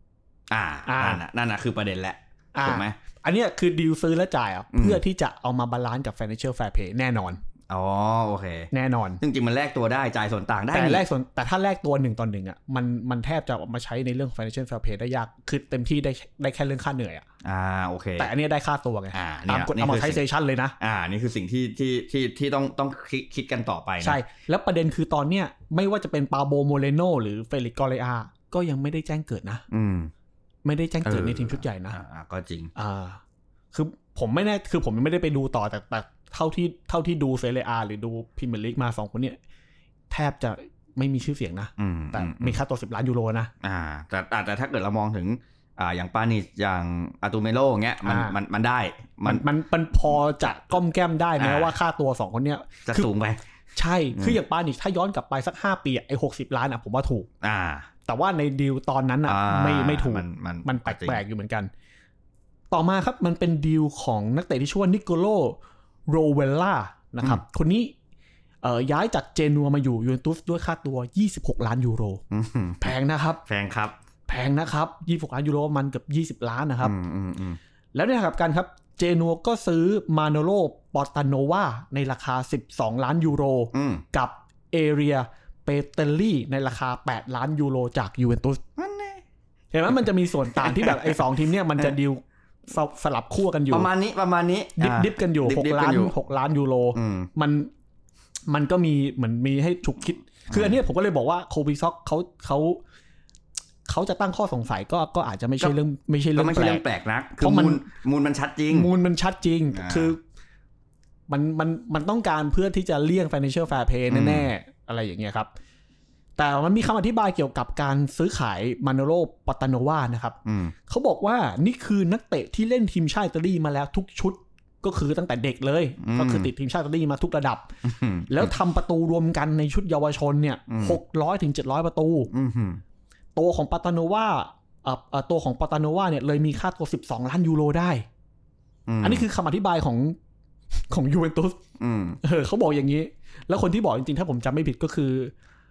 อ่า อ่า นั่นน่ะนั่นน่ะคือประเด็นแหละ อ่า ถูกไหม อันเนี้ยคือดีลซื้อแล้วจ่ายอ่ะ อืม เพื่อที่จะเอามาบาลานซ์กับ financial fair play แน่นอน อ๋อโอเค แน่นอน จริงๆมันแลกตัวได้จ่ายส่วนต่างได้ แต่ นี่ แรกส่วนแต่ถ้าแลกตัวหนึ่งต่อหนึ่งอ่ะมันมันแทบจะเอามาใช้ในเรื่องของ financial fair play ได้ยากคือเต็มที่ได้ได้แค่เรื่องค่าเหนื่อยอ่ะ อ่าโอเค แต่อันเนี้ยได้ค่าตัวไง อ่า ตามกฎ นี่ยนี่คือสิ่ง amortization เลยนะ อ่า นี่คือสิ่งที่ที่ที่ที่ต้องต้องคิดคิดกันต่อไปนะ ใช่ แล้วประเด็นคือตอนเนี้ยไม่ว่าจะเป็นปาโบโมเรโนหรือเฟลิกกอเรอาก็ยังไม่ได้แจ้งเกิดนะ อืม ไม่ได้แจ้งเกิด ออ ในทีมชุดใหญ่นะ อ่าอ่าก็จริง อ่าคือผมไม่แน่คือผมยังไม่ได้ไปดูต่อแต่แต่เท่าที่เท่าที่ดูเซเรียอาหรือดูพรีเมียร์ลีกมาสองคนเนี่ยแทบจะไม่มีชื่อเสียงนะ อืม แต่ อือื มีค่าตัวสิบล้านยูโรนะ อ่าแต่แต่แต่ถ้าเกิดเรามองถึงอ่าอย่างปานิชอย่างอาตูเมโลอย่างเงี้ยมัน อ่ามั มันมันได้ มั มัน น มันมันพอจะก้อมแก้มได้แม้ อ่า ว่าค่าตัวสองคนเนี่ย จะ คือ สูงไป ใช่คืออ ม อย่างปานิชถ้าย้อนกลับไปสักห้าปีอะไอ้หกสิบล้านอ่ะผมว่าถูก อ่า แต่ว่าในดีลตอนนั้นอ่ะ อ่า ไม่ไม่ถูก มันมัน มันแปลกๆอยู่เหมือนกัน ต่อมาครับมันเป็นดีลของนักเตะที่ชื่อว่านิโกโลโรเวลล่านะครับ คนนี้เอ่อย้ายจากเจนัวมาอยู่ยูเวนตุสด้วยค่าตัว 26 ล้านยูโร อืม แพงนะครับ แพงครับ แพงนะครับ 26 ล้านยูโรประมันเกือบ20 ล้านนะครับ อืมอืมอืม แล้วในทางกลับกันครับ เจนัวก็ซื้อมาโนโลปอตานโนวาในราคา 12 ล้านยูโร อืม กับเอเรียเปเตลลี่ในราคา 8 ล้านยูโรจากยูเวนตุส มันแน่ เห็นไหมมันจะมีส่วนต่างที่แบบไอ้ สองทีมเนี่ยมันจะดิวสสลับคู่กันอยู่ ประมาณนี้ประมาณนี้ ดิบ อ่า ดิบกันอยู่ ดิบ หก ดิบกั ล้าน น อยู่ หกล้านยูโร อืม มันมันก็มีเหมือนมีให้ฉุกคิด คืออันเนี้ยผมก็เลยบอกว่าโคบิซ็อกเขาเขาเขาจะตั้งข้อสงสัยก็ก็อาจจะไม่ใช่ ก็ เรื่องไม่ใช่ ก็ เรื่อง ไม่ แป ใช่ ล เรื่อง ก แปลกนัก เพ คือ ราะมัน มูลมูลมันชัดจริง มูลมันชัดจริง อ่า คือ มันมันมันต้องการเพื่อที่จะเลี่ยง financial fair play อืม แน่ๆอะไรอย่างเงี้ยครับ แต่มันมีคำอธิบายเกี่ยวกับการซื้อขายมาโนโรปาตาโนวานะครับ อืม เขาบอกว่านี่คือนักเตะที่เล่นทีมชาติอิตาลีมาแล้วทุกชุดก็คือตั้งแต่เด็กเลย อืม ก็คือติดทีมชาติอิตาลีมาทุกระดับ อืม แล้วทำประตูรวมกันในชุดเยาวชนเนี่ย อืม หกร้อยถึงเจ็ดร้อยประตู อืมอืม ตัวของปาตาโนวาเอ่อเอ่อตัวของปาตาโนวาเนี่ยเลยมีค่าตัว 12 ล้านยูโรได้ ม อันนี้คือคำอธิบายของ ของยูเวนตุส ม เออเขาบอกอย่างนี้ แล้วคนที่บอกจริงๆ ถ้าผมจำไม่ผิดก็คือ